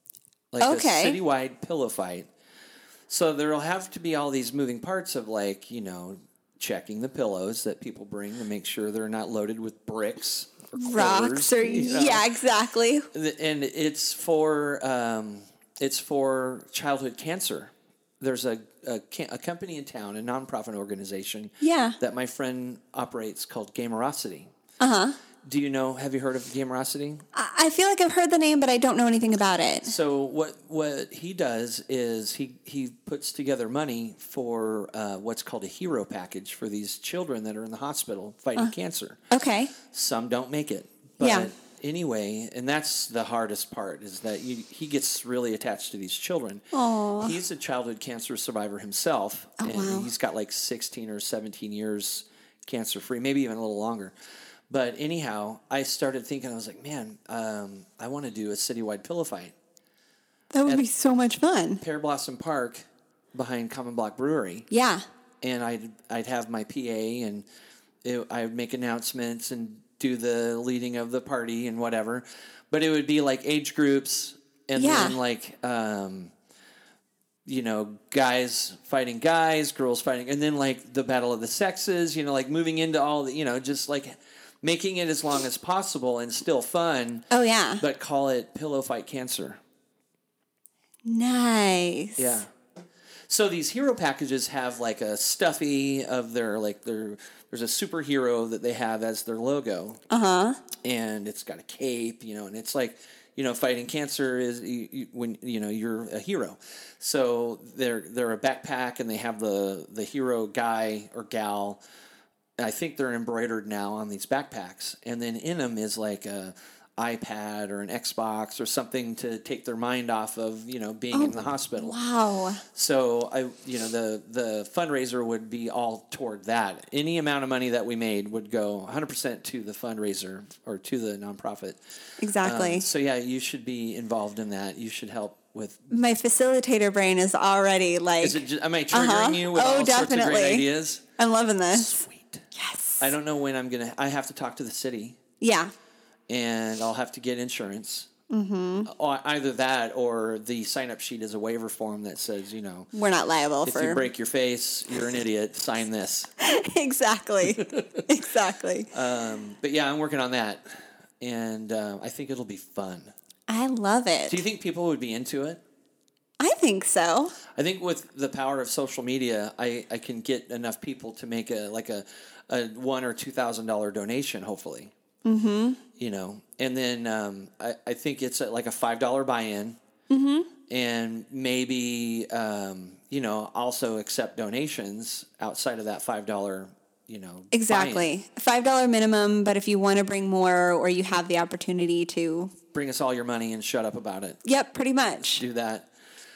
like Okay. a citywide pillow fight. So there'll have to be all these moving parts of like you know checking the pillows that people bring to make sure they're not loaded with bricks, or quarters, Rocks or you know? yeah, exactly. Th- and it's for um, it's for childhood cancer. There's a, a ca- a company in town, a nonprofit organization. Yeah. That my friend operates called Gamerosity. Uh huh. Do you know? Have you heard of Gamerosity? I I feel like I've heard the name, but I don't know anything about it. So what what he does is he he puts together money for uh, what's called a hero package for these children that are in the hospital fighting cancer. Okay. some don't make it but Yeah. anyway and that's the hardest part is that you, he gets really attached to these children he's a childhood cancer survivor himself and Oh, wow. he's got like 16 or 17 years cancer free maybe even a little longer but anyhow i started thinking i was like man um, i want to do a citywide pillow fight That would be so much fun. pear blossom park behind common block brewery Yeah. and I'd I'd have my PA and it, I would make announcements and do the leading of the party and whatever. But it would be like age groups and Yeah. then like um, you know guys fighting guys, girls fighting, and then like the battle of the sexes. You know, like moving into all the you know just like making it as long as possible and still fun, Oh yeah. but call it pillow fight cancer. nice. Yeah. So these hero packages have like a stuffy of their like their there's a superhero that they have as their logo. Uh huh. And it's got a cape, you know, and it's like you know fighting cancer is you, you, when you know you're a hero. So they're they're a backpack and they have the the hero guy or gal. I think they're embroidered now on these backpacks, and then in them is like a iPad or an Xbox or something to take their mind off of you know being in the hospital. Wow. So I, you know, the the fundraiser would be all toward that. Any amount of money that we made would go 100 percent to the fundraiser or to the nonprofit. Um, Exactly. so yeah, you should be involved in that. You should help with. My facilitator brain is already like Is it? Just, am I triggering Uh-huh. you with Oh, all sorts of definitely. great ideas? I'm loving this. Sweet. Yes. I don't know when I'm gonna. I have to talk to the city, Yeah. and I'll have to get insurance. Mm-hmm. Either that or the sign up sheet is a waiver form that says, you know, We're not liable if for you break your face, you're an idiot. Sign this. exactly. exactly. Uh, But yeah, I'm working on that, and uh, I think it'll be fun. I love it. Do you think people would be into it? I think so. I think with the power of social media, I, I can get enough people to make a like a, a one or two thousand dollar donation, hopefully. You know, and then um, I, I think it's at like a five dollar buy in, and maybe um, you know also accept donations outside of that five dollar. You know, buy-in. Exactly. $5 minimum, but if you want to bring more or you have the opportunity to, Bring us all your money and shut up about it. yep, pretty much. do that.